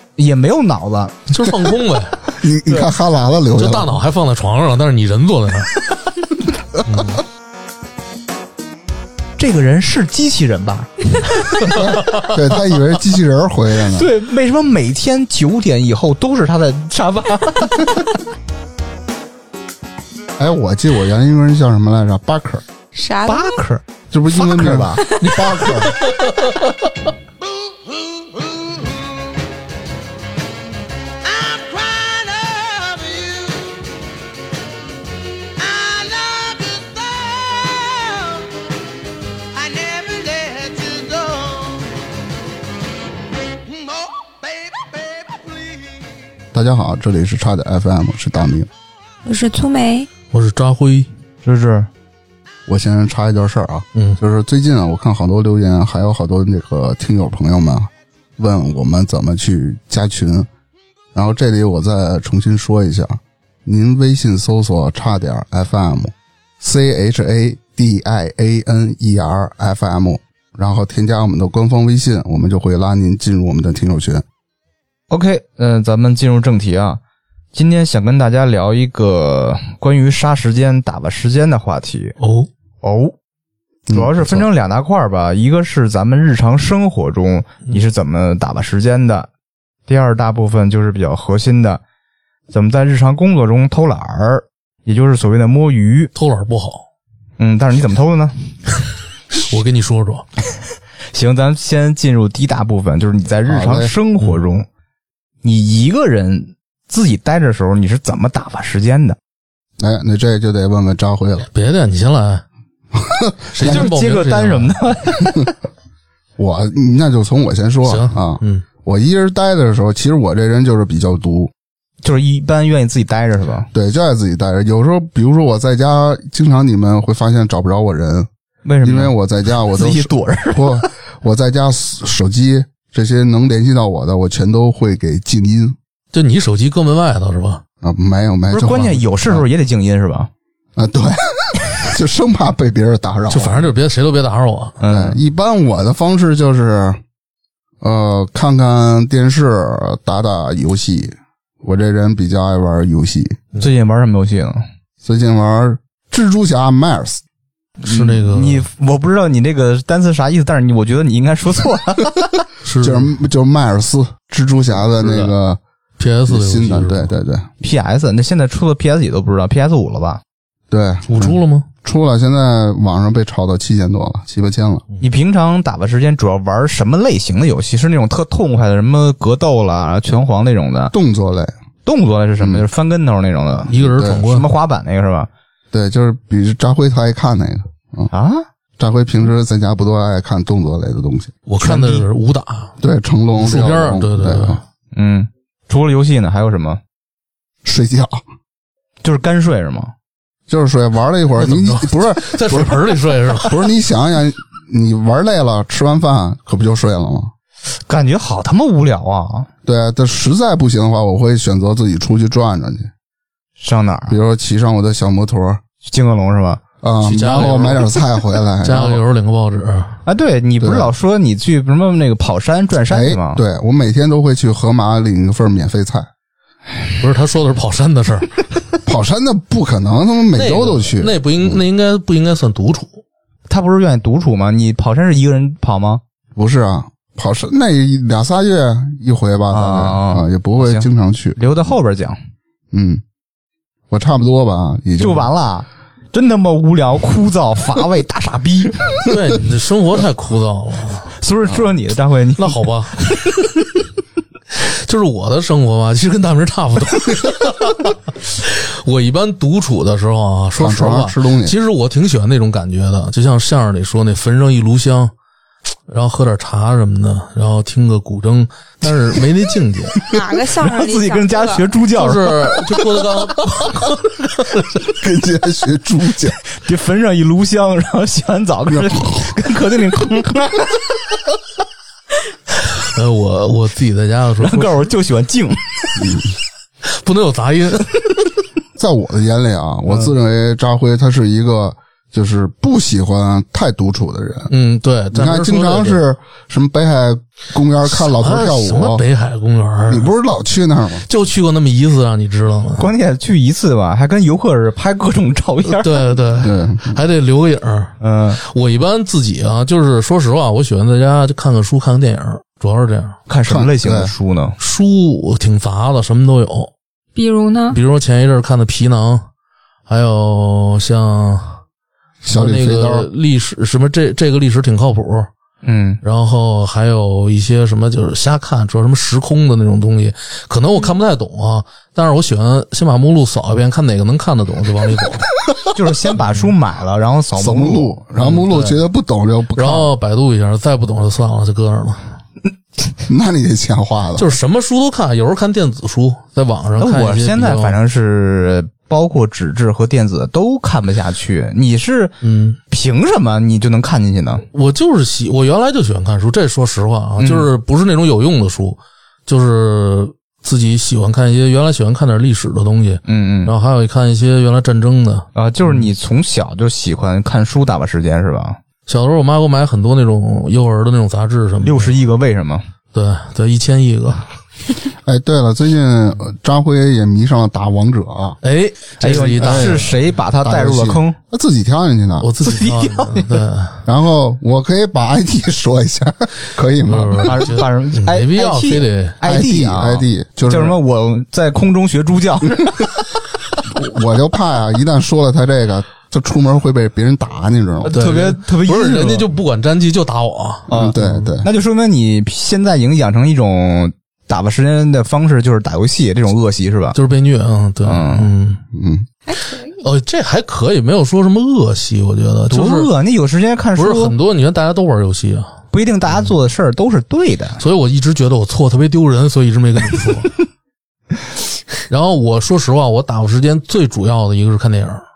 也没有脑子，就是放空呗， 你你看哈喇子留就下大来，脑还放在床上了，但是你人坐在那儿，这个人是机器人吧？ 对他以为是机器人儿回来呢。对，为什么每天九点以后都是他在沙 发？哎，我记得我原来英文叫什么来着？巴克，啥巴克，这不是英文名吧？巴克， I'm crying over you. I love you so. I never let you go. Oh, baby, baby, please. 大家好，这里是差点 FM，是大明。我是 粗梅，我是扎辉，芝芝，我先插一件事儿啊，嗯，就是最近啊，我看好多留言，还有好多那个听友朋友们啊问我们怎么去加群，然后这里我再重新说一下，您微信搜索“差点 FM”，C H A D I A N E R F M，然后添加我们的官方微信，我们就会拉您进入我们的听友群。嗯 OK，嗯、咱们进入正题啊。今天想跟大家聊一个关于杀时间、打发时间的话题哦，哦，嗯主要是分成两大块儿吧，一个是咱们日常生活中嗯你是怎么打发时间的，第二大部分就是比较核心的，怎么在日常工作中偷懒儿，也就是所谓的摸鱼。偷懒不好，嗯，但是你怎么偷的 呢？我跟你说说，行，咱先进入第一大部分，就是你在日好常嘞生活中，你一个人自己待着的时候，你是怎么打发时间的？哎，那这就得问问扎辉了。别的你先 来，谁先报名接个单什么的？我那就从我先说谁先来？行啊，嗯，我一人待着的时候，其实我这人就是比较独， 就是一般愿意自己待着是吧？对，就爱自己待着。有时候，比如说我在家，经常你们会发现找不着我人，为什么因呢？为我在 家我都自己躲着。 不，我在家手机这些能联系到我的，我全都会给静音就你手机搁门外头是吧？啊，没有没有，不是就关键，有事的时候也得静音是吧？啊，对， 就生怕被别人打扰。就反正就别谁都别打扰我，嗯对，一般我的方式就是，呃，看看电视，打打游戏。我这人比较爱玩游戏，最近玩什么游戏呢？最近玩蜘蛛侠 Mars，嗯是那个你我不知道你这个单词啥意思，但是你我觉得你应该说错 了。是就是就是迈尔斯蜘蛛侠的那个 PS 的游戏新是吧的，对对对 P.S. 那现在出的 P.S. 也都不知道 P.S. 五了吧？对，嗯五出了吗？出了，现在网上被炒到七千多了，七八千了。嗯你平常打发时间主要玩什么类型的游戏？是那种特痛快的，什么格斗啦、拳皇那种的？动作类，动作类是什么？就是翻跟头那种的，一个人闯什关么滑板那个是吧？对，就是比扎辉他爱看那个。啊，扎辉平时在家不都爱看动作类的东西？我看的是 武打，对，成龙、竖片儿廖龙对对对啊对嗯，除了游戏呢，还有什么？睡觉就是干睡是吗？就是睡，玩了一会儿，那你怎么着你不是在水盆里睡是吧？不是，你想想，你玩累了，吃完饭可不就睡了吗？感觉好他妈无聊啊！对，但实在不行的话，我会选择自己出去转转去，上哪儿啊比？如说骑上我的小摩托，金鹅笼是吧？啊、去家然里后边 买点菜回来，加然个后油，领个报纸，啊，对你不是对老说你去什么那个跑山转山去吗哎，？，对我每天都会去河马领一份免费菜，不是他说的是跑山的事儿，跑山的不可能，他们每周都去。嗯那个那不应那应该不应该算独处？他不是愿意独处吗？你跑山是一个人跑吗？不是啊，跑山那俩仨月一回吧，啊大概啊啊也不会行经常去。留到后边讲嗯，我差不多吧，也就完了。真他妈无聊、枯燥、乏味、大傻逼！ 对，你这生活太枯燥了。所以说你的张辉，你那好 吧，就是我的生活吧，其实跟大明差不多。 我一般独处的时候啊，说上实床话，上吃东西。其实我挺喜欢那种感觉的，就像相声里说那焚上一炉香，然后喝点茶什么的，然后听个古筝，但是没那境 界，哪个相声里自己跟家讲学这猪个叫就是吧是就郭德纲 跟人 家学猪叫，得焚上一炉香，然后洗完澡跟 跟客厅里空，呃，我我自己在家的时候 说告诉我就喜欢静。不能有杂音，嗯在我的眼里啊，我自认为扎辉他是一个就是不喜欢太独处的人。嗯，对，你咱看，经常是什么北海公园看老头儿跳啊什么舞，北海公园儿你不是老去那儿吗？就去过那么一次，让你知道吗？关键去一次吧，还跟游客似的拍各种照片儿。对对，对，还得留个影儿。嗯、我一般自己啊，就是说实话，我喜欢在家就看看书、看看电影，主要是这样。看什么类型的对书呢？书我挺杂的，什么都有。比如呢？比如说前一阵儿看的《皮囊》，还有像小那李飞刀，个历史什么这这个历史挺靠谱，嗯，然后还有一些什么就是瞎看，主要什么时空的那种东西，可能我看不太懂啊，但是我喜欢先把目录扫一遍，看哪个能看得懂就往里走，就是先把书买了，然后扫扫目目录，然后目录觉得不懂就不嗯看然，后百度一下，再不懂就算了，就搁那儿了。 那你得钱花了。就是什么书都看，有时候看电子书，在网上看那一些我现在比较反正是包括纸质和电子都看不下去。你是嗯，凭什么你就能看进去呢？我就是喜，我原来就喜欢看书，这说实话啊，就是不是那种有用的书，就是自己喜欢看一些，原来喜欢看点历史的东西，嗯然嗯后还有看一些原来战争的。啊，就是你从小就喜欢看书打发时间是吧？小的时候，我妈给我买很多那种幼儿的那种杂志什么的，六十亿个为什么？对对，一千亿个。哎，对了，最近呃张辉也迷上了打王者，啊哎，哎这呦，是一你大是谁把他带入了 坑？他自己跳进去的。我自己挑 的，对，然后我可以把 ID 说一下，可以吗不是把人把人哎嗯没必要 IT 非得 ID 啊 ID 就叫什是么？我在空中学猪叫，我就怕呀，一旦说了他这个，就出门会被别人打，你知啊道 吗？特别特别不是阴人家吧就不管战绩就打我，嗯，对对，那就说明你现在已经养成一种打发时间的方式，就是打游戏这种恶习是吧？就是被虐，嗯，对，嗯，嗯，还可以。哦，这还可以，没有说什么恶习，我觉得多就是饿！你有时间看不是书很，多，你看大家都玩游戏啊，不一定大家做的事儿都是对的。所以我一直觉得我错特别丢人，所以一直没跟你 说。然后我说实话，我打发时间最主要的一个是看电影，